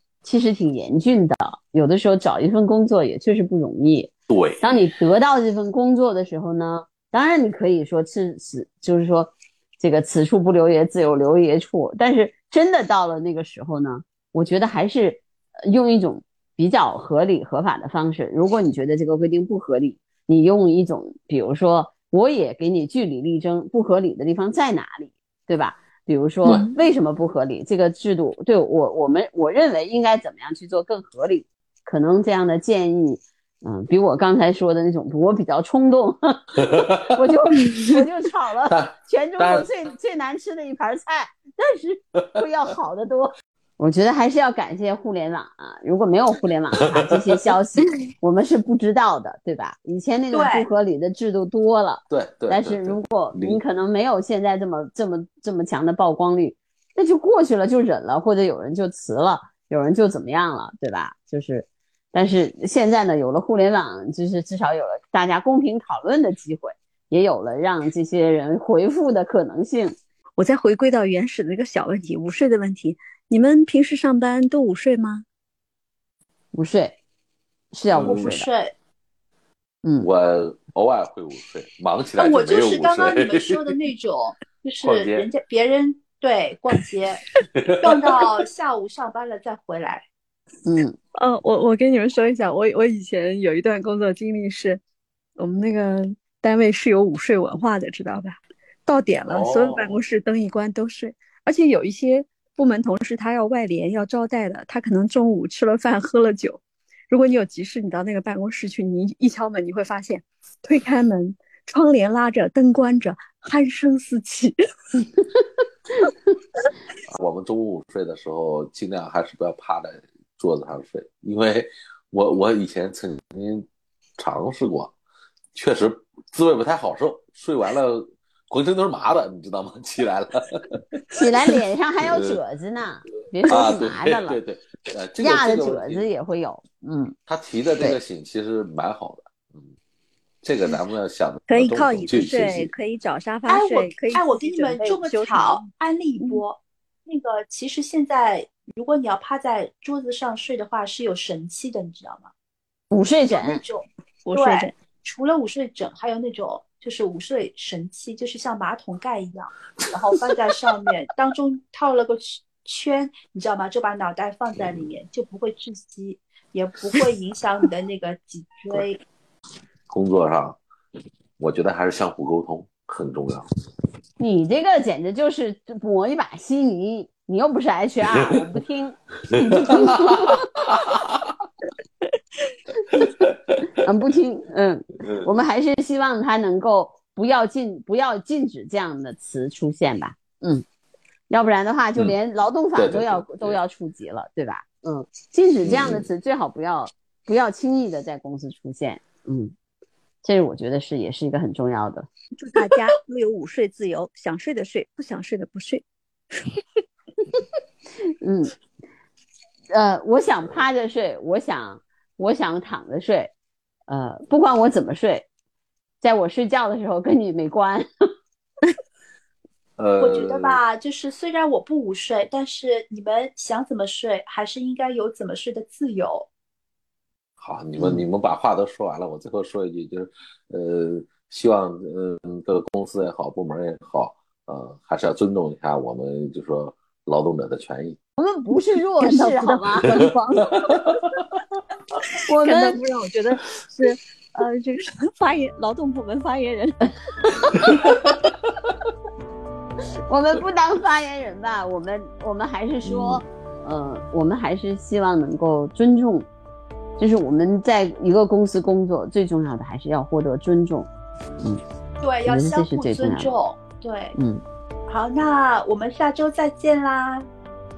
其实挺严峻的，有的时候找一份工作也确实不容易。对，当你得到这份工作的时候呢，当然你可以说是此就是说这个此处不留爷，自有留爷处。但是真的到了那个时候呢，我觉得还是呃用一种比较合理合法的方式。如果你觉得这个规定不合理，你用一种比如说我也给你据理力争，不合理的地方在哪里，对吧？比如说嗯为什么不合理？这个制度对我我们我认为应该怎么样去做更合理、可能这样的建议，嗯，比我刚才说的那种，我比较冲动，我就 我就炒了全中国最最难吃的一盘菜，但是会要好得多。我觉得还是要感谢互联网啊！如果没有互联网的话，这些消息 我们是不知道的，对吧？以前那种不合理的制度多了，对对，但是如果你可能没有现在这么这么这么强的曝光率，那就过去了，就忍了，或者有人就辞了，有人就怎么样了，对吧？就是，但是现在呢，有了互联网，就是至少有了大家公平讨论的机会，也有了让这些人回复的可能性。我再回归到原始的一个小问题，午睡的问题。你们平时上班都午睡吗？午睡是要午睡的，不睡。嗯，我偶尔会午睡，忙起来啊，我没有午就是刚刚你们说的 那种，就是人家别人对逛街，逛到 下午上班了再回来。嗯呃，我我跟你们说一下，我我以前有一段工作经历是，我们那个单位是有午睡文化的，知道吧？到点了，所有办公室灯一关都睡，而且有一些部门同事他要外联要招待的，他可能中午吃了饭喝了酒，如果你有急事，你到那个办公室去，你一敲门，你会发现推开门，窗帘拉着，灯关着，鼾声四起。我们中午午睡的时候，尽量还是不要趴在桌子上睡，因为我我以前曾经尝试过，确实滋味不太好受，睡完了浑身都是麻的，你知道吗？起来了 起来脸上还有褶子呢，别说麻的了，对对，呃，这个压的褶子也会有，嗯。他提的这个醒其实蛮好的，嗯，这个咱们要想可以靠椅子睡，可以找沙哎发，我睡，可以哎，我给你们种个草，安利一嗯波。那个其实现在，如果你要趴在桌子上睡的话，是有神器的，你知道吗？午睡枕，种午睡对枕。除了午睡枕，还有那种就是午睡神器，就是像马桶盖一样，然后放在上面，当中套了个圈圈，你知道吗？就把脑袋放在里面，就不会窒息，也不会影响你的那个脊椎。工作上，我觉得还是相互沟通很重要。你这个简直就是磨一把稀泥，你又不是 HR，我不听，你不听，嗯，不听，嗯，嗯我们还是希望他能够不要禁不要禁止这样的词出现吧，嗯，要不然的话，就嗯连劳动法都要对对都要触及了，对吧？嗯，禁止这样的嗯词最好不要不要轻易的在公司出现，嗯，这是我觉得是也是一个很重要的。祝大家都有午睡自由，想睡的睡，不想睡的不睡。嗯，呃，我想趴着睡，我想我想躺着睡，呃，不管我怎么睡，在我睡觉的时候跟你没关。呃，我觉得，吧，就是虽然我不午睡，但是你们想怎么睡，还是应该有怎么睡的自由。好，你们嗯你们把话都说完了，我最后说一句，就是呃，希望嗯各个公司也好，部门也好，呃，还是要尊重一下我们就说劳动者的权益。我们不是弱势，好吗？我们不让我觉得是呃，这个是发言劳动部门发言人。我们不当发言人吧，我们我们还是说，呃，我们还是希望能够尊重，就是我们在一个公司工作，最重要的还是要获得尊重。嗯对，要相互尊重。对，嗯，好，那我们下周再见啦，